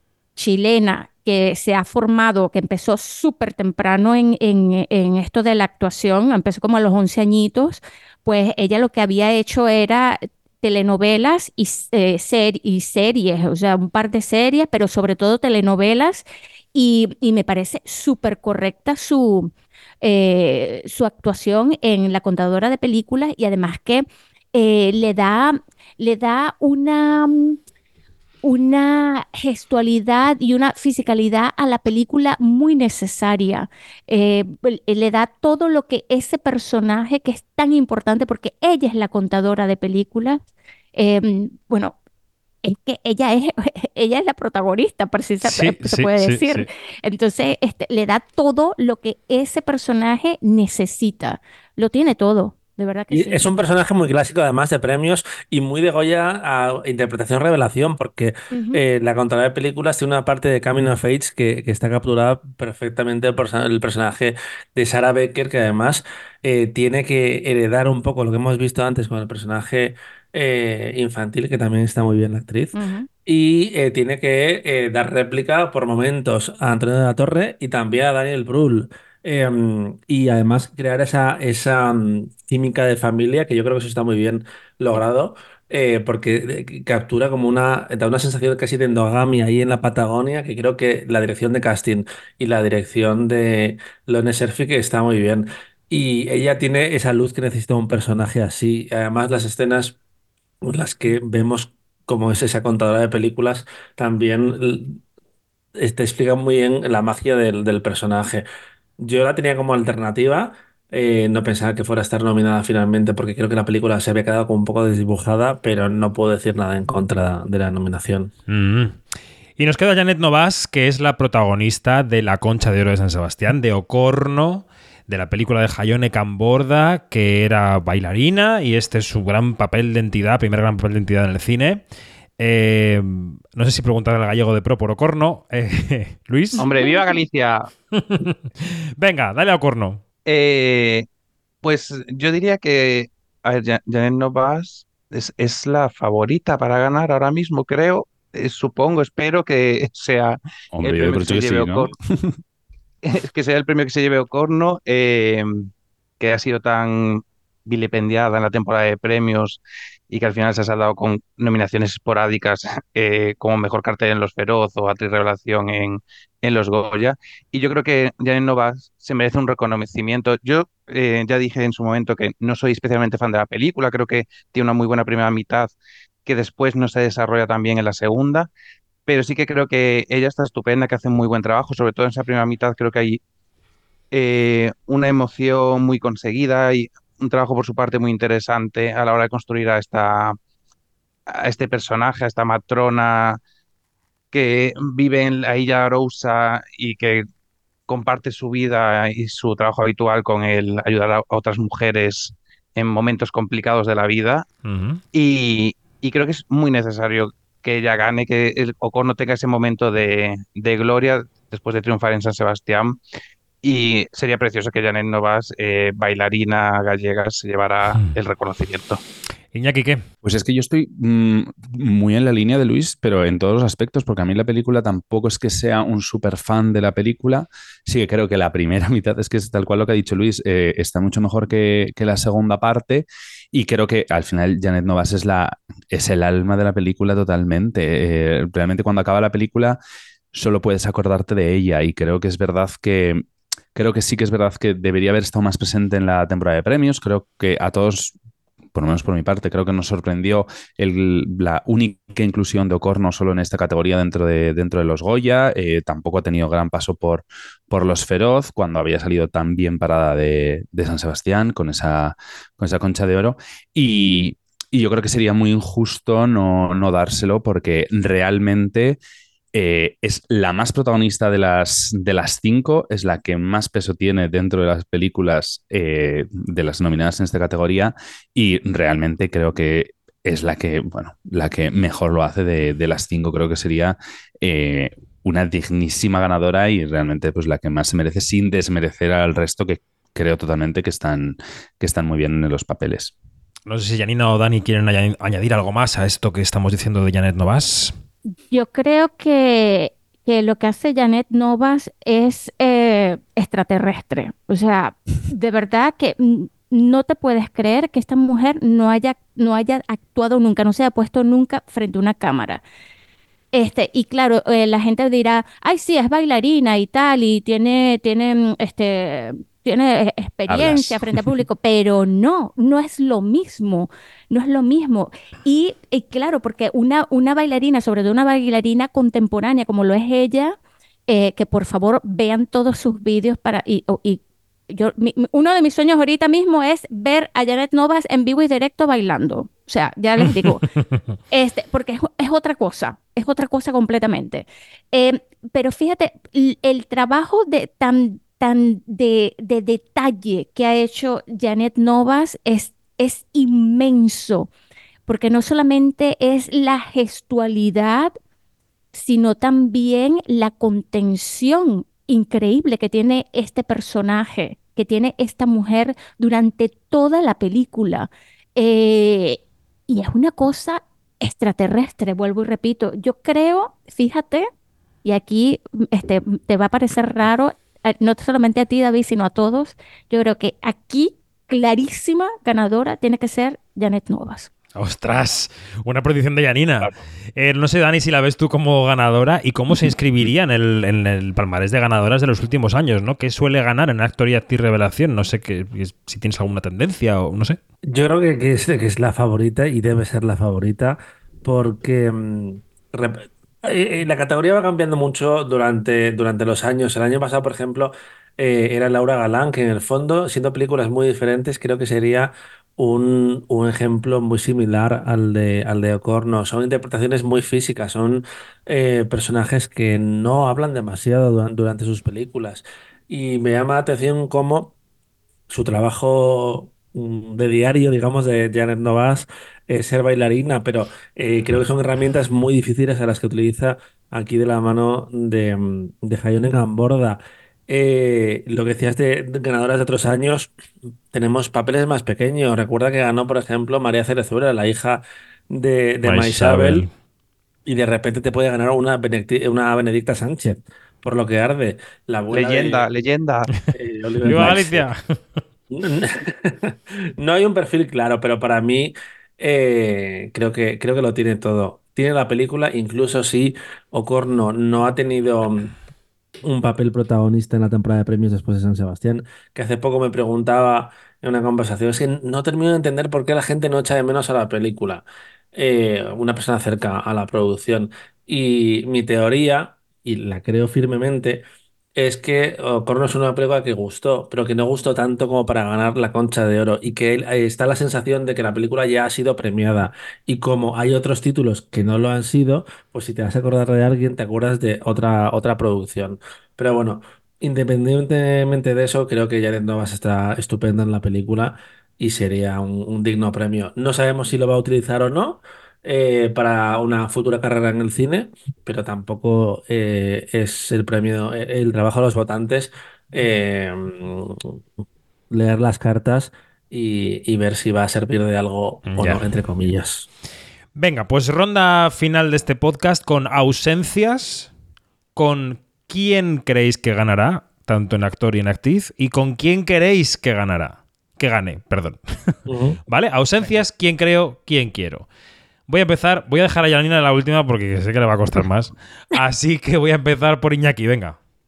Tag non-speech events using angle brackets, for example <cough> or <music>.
chilena, que se ha formado, que empezó súper temprano en, en, en esto de la actuación, empezó como a los 11 añitos, pues ella lo que había hecho era telenovelas y, eh, y series, o sea, un par de series, pero sobre todo telenovelas, y, y me parece súper correcta su, eh, su actuación en La Contadora de Películas y además que eh, le da, le da una, una gestualidad y una fisicalidad a la película muy necesaria. Eh, le le da todo lo que ese personaje que es tan importante porque ella es la contadora de películas. eh, bueno, es que ella es, <laughs> ella es la protagonista, precisa- Sí, se sí, puede sí, decir. sí. Entonces, este, le da todo lo que ese personaje necesita. Lo tiene todo, de verdad que Y sí. es un personaje muy clásico, además de premios, y muy de Goya a interpretación revelación, porque eh, la contadora de películas tiene una parte de Coming of Age que, que está capturada perfectamente perso- el personaje de Sarah Becker, que además eh, tiene que heredar un poco lo que hemos visto antes con el personaje eh, infantil, que también está muy bien la actriz. Y tiene que dar réplica por momentos a Antonio de la Torre y también a Daniel Brühl. Eh, y además crear esa, esa mm, química de familia, que yo creo que eso está muy bien logrado. eh, porque eh, captura como una, da una sensación casi de endogamia ahí en la Patagonia, que creo que la dirección de casting y la dirección de Lone Serfi que está muy bien. Y ella tiene esa luz que necesita un personaje así. Además, las escenas en las que vemos cómo es esa contadora de películas también eh, te explican muy bien la magia del, del personaje. Yo la tenía como alternativa. eh, no pensaba que fuera a estar nominada finalmente porque creo que la película se había quedado como un poco desdibujada, pero no puedo decir nada en contra de la nominación. Mm. Y nos queda Janet Novas, que es la protagonista de La Concha de Oro de San Sebastián, de Ocorno, de la película de Jayone Camborda, que era bailarina, y este es su gran papel de entidad, primer gran papel de entidad en el cine. Eh, no sé si preguntar al gallego de pro por Ocorno. Eh, <laughs> Luis. Hombre, viva Galicia. <laughs> Venga, dale a Ocorno. Eh, pues yo diría que, a ver, Ja- Janet Novas es, es la favorita para ganar ahora mismo, creo. Eh, supongo, espero que <laughs> sea Hombre, el yo premio creo que se que sí, lleve ¿no? Ocor- que sea el premio que se lleve Ocorno, eh, que ha sido tan vilipendiada en la temporada de premios y que al final se ha saldado con nominaciones esporádicas eh, como Mejor Cartel en Los Feroz o Actriz Revelación en, en Los Goya. Y yo creo que Janet Novas se merece un reconocimiento. Yo eh, ya dije en su momento que no soy especialmente fan de la película, creo que tiene una muy buena primera mitad que después no se desarrolla tan bien en la segunda, pero sí que creo que ella está estupenda, que hace un muy buen trabajo, sobre todo en esa primera mitad creo que hay eh, una emoción muy conseguida y un trabajo por su parte muy interesante a la hora de construir a esta a este personaje, a esta matrona que vive en la isla Arousa y que comparte su vida y su trabajo habitual con el ayudar a otras mujeres en momentos complicados de la vida. Y, y creo que es muy necesario que ella gane, que el Ocorno tenga ese momento de, de gloria después de triunfar en San Sebastián. Y sería precioso que Janet Novas, eh, bailarina gallega, se llevara Hmm. el reconocimiento. Iñaki, ¿qué? Pues es que yo estoy mm, muy en la línea de Luis, pero en todos los aspectos, porque a mí la película tampoco es que sea un súper fan de la película. Sí que creo que la primera <laughs> mitad es que es tal cual lo que ha dicho Luis, eh, está mucho mejor que, que la segunda parte. Y creo que al final Janet Novas es, la, es el alma de la película totalmente. Eh, realmente cuando acaba la película solo puedes acordarte de ella y creo que es verdad que... Creo que sí que es verdad que debería haber estado más presente en la temporada de premios. Creo que a todos por lo menos por mi parte, creo que nos sorprendió la única inclusión de Ocorno solo en esta categoría dentro de, dentro de los Goya. Eh, tampoco ha tenido gran paso por, por los Feroz, cuando había salido tan bien parada de, de San Sebastián con esa, con esa concha de oro. Y, y yo creo que sería muy injusto no, no dárselo porque realmente eh, es la más protagonista de las, de las cinco, es la que más peso tiene dentro de las películas eh, de las nominadas en esta categoría y realmente creo que es la que, bueno, la que mejor lo hace de, de las cinco. Creo que sería eh, una dignísima ganadora y realmente pues la que más se merece sin desmerecer al resto que creo totalmente que están, que están muy bien en los papeles. No sé si Janina o Dani quieren aña- añadir algo más a esto que estamos diciendo de Janet Novas. Yo creo que, que lo que hace Janet Novas es eh, extraterrestre. O sea, de verdad que no te puedes creer que esta mujer no haya, no haya actuado nunca, no se haya puesto nunca frente a una cámara. Este, y claro, eh, la gente dirá, ay, sí, es bailarina y tal, y tiene, tiene, mm, este, tiene eh, experiencia Hablas. frente al <laughs> público, pero no, no es lo mismo, no es lo mismo. Y, y claro, porque una, una bailarina, sobre todo una bailarina contemporánea como lo es ella, eh, que por favor vean todos sus vídeos para, y, y yo, mi- uno de mis sueños ahorita mismo es ver a Janet Novas en vivo y directo bailando. O sea, ya les digo, <laughs> este, porque es, es otra cosa, es otra cosa completamente. Eh, pero fíjate, l- el trabajo de tan, tan de, de detalle que ha hecho Janet Novas es, es inmenso, porque no solamente es la gestualidad, sino también la contención increíble que tiene este personaje, que tiene esta mujer durante toda la película. Eh, y es una cosa extraterrestre, vuelvo y repito. Yo creo, fíjate, y aquí este, te va a parecer raro, no solamente a ti, David, sino a todos. Yo creo que aquí, clarísima ganadora, tiene que ser Janet Novas. Ostras, una predicción de Yanina. Eh, no sé, Dani, si la ves tú como ganadora y cómo se inscribiría en el, en el palmarés de ganadoras de los últimos años, ¿no? ¿Qué suele ganar en Actor y Actriz Revelación? No sé que, si tienes alguna tendencia o no sé. Yo creo que, que es, que es la favorita y debe ser la favorita porque mm, eh, eh, la categoría va cambiando mucho durante, durante los años. El año pasado, por ejemplo, eh, era Laura Galán, que en el fondo, siendo películas muy diferentes, creo que sería un, un ejemplo muy similar al de, al de Ocorno. Son interpretaciones muy físicas, son personajes que no hablan demasiado duran- durante sus películas. Y me llama la atención cómo su trabajo de diario, digamos, de Janet Novas, es ser bailarina, pero eh, creo que son herramientas muy difíciles a las que utiliza aquí de la mano de, mm, de Hayone Gamborda. Eh, lo que decías de, de ganadoras de otros años, tenemos papeles más pequeños. Recuerda que ganó, por ejemplo, María Cerezuela, la hija de, de Maisabel. Y de repente te puede ganar una, Benedicti- una Benedicta Sánchez, por lo que arde, la abuela Leyenda, de leyenda. eh, Oliver ¡Viva Platt. Galicia! <laughs> No hay un perfil claro, pero para mí eh, creo que, creo que lo tiene todo. Tiene la película, incluso si Ocorno no ha tenido mm, un papel protagonista en la temporada de premios después de San Sebastián, que hace poco me preguntaba en una conversación, es que no termino de entender por qué la gente no echa de menos a la película, eh, una persona cerca a la producción. Y mi teoría, y la creo firmemente, es que Ocorno es una película que gustó, pero que no gustó tanto como para ganar la Concha de Oro y que está la sensación de que la película ya ha sido premiada y como hay otros títulos que no lo han sido, pues si te vas a acordar de alguien, te acuerdas de otra, otra producción. Pero bueno, independientemente de eso, creo que Jared Novas está estupenda en la película y sería un digno premio. No sabemos si lo va a utilizar o no eh, para una futura carrera en el cine, pero tampoco eh, es el premio, el, el trabajo de los votantes eh, leer las cartas y, y ver si va a servir de algo o Ya. no, entre comillas. Venga, pues ronda final de este podcast con ausencias, con quién creéis que ganará, tanto en actor y en actriz, y con quién queréis que ganará. Que gane, perdón. <laughs> ¿Vale? Ausencias, quién creo, quién quiero. Voy a empezar, voy a dejar a Yanina la última porque sé que le va a costar más. <laughs> Así que voy a empezar por Iñaki, venga.